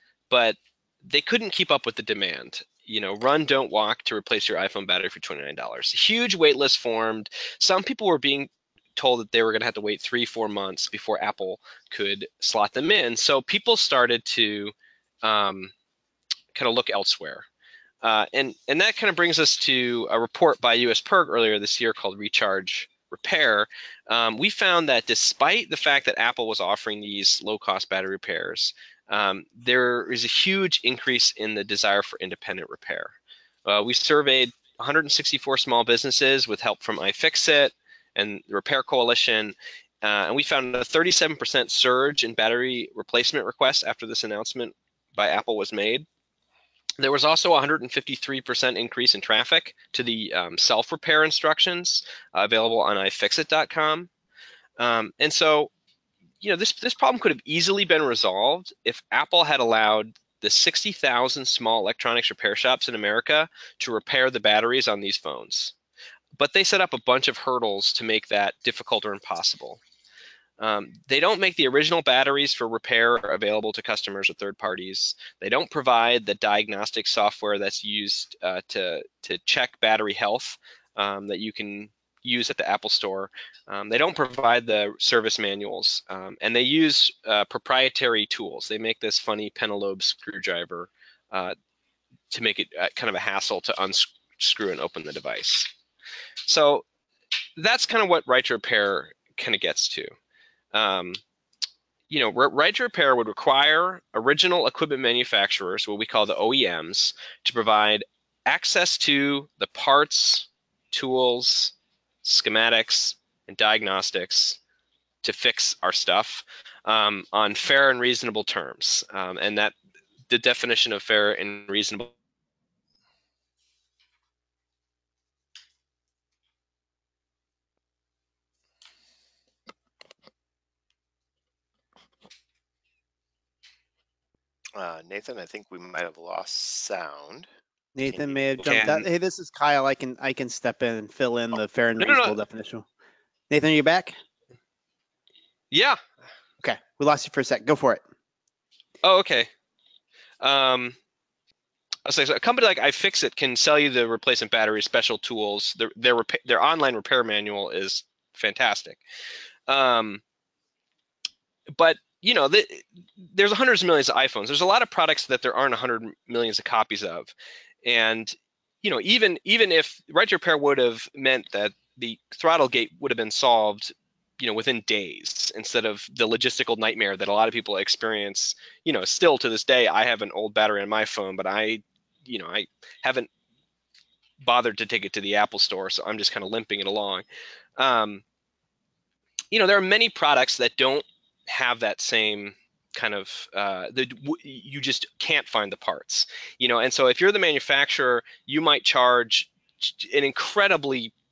but they couldn't keep up with the demand. You know, run, don't walk to replace your iPhone battery for $29. Huge wait list formed. Some people were being told that they were going to have to wait three, four months before Apple could slot them in. So people started to um, kind of look elsewhere. Uh, and, and that kind of brings us to a report by US PIRG earlier this year called Recharge Repair. Um, we found that despite the fact that Apple was offering these low cost battery repairs, um, there is a huge increase in the desire for independent repair. Uh, we surveyed 164 small businesses with help from iFixit and the Repair Coalition, uh, and we found a 37% surge in battery replacement requests after this announcement by Apple was made. There was also a 153% increase in traffic to the um, self-repair instructions uh, available on iFixit.com. Um, and so you know, this this problem could have easily been resolved if Apple had allowed the 60,000 small electronics repair shops in America to repair the batteries on these phones. But they set up a bunch of hurdles to make that difficult or impossible. Um, they don't make the original batteries for repair available to customers or third parties. They don't provide the diagnostic software that's used uh, to, to check battery health um, that you can use at the Apple Store. Um, they don't provide the service manuals, um, and they use uh, proprietary tools. They make this funny Pentalobe screwdriver uh, to make it uh, kind of a hassle to unscrew and open the device. So that's kind of what Right to Repair kind of gets to. Um, you know, right to repair would require original equipment manufacturers, what we call the OEMs, to provide access to the parts, tools, schematics, and diagnostics to fix our stuff um, on fair and reasonable terms. Um, and that the definition of fair and reasonable Uh, Nathan, I think we might have lost sound. Nathan may have jumped out. Hey, this is Kyle. I can I can step in and fill in the fair and reasonable no, no. definition. Nathan, are you back? Yeah. Okay, we lost you for a sec. Go for it. Oh, okay. Um, I was like, so a company like iFixit can sell you the replacement battery, special tools. Their their repa- their online repair manual is fantastic. Um, but you know, the, there's hundreds of millions of iPhones. There's a lot of products that there aren't a hundred millions of copies of, and you know, even even if right repair would have meant that the throttle gate would have been solved, you know, within days instead of the logistical nightmare that a lot of people experience. You know, still to this day, I have an old battery on my phone, but I, you know, I haven't bothered to take it to the Apple store, so I'm just kind of limping it along. Um, you know, there are many products that don't have that same kind of uh, the you just can't find the parts you know? And so if you're the manufacturer you might charge an incredibly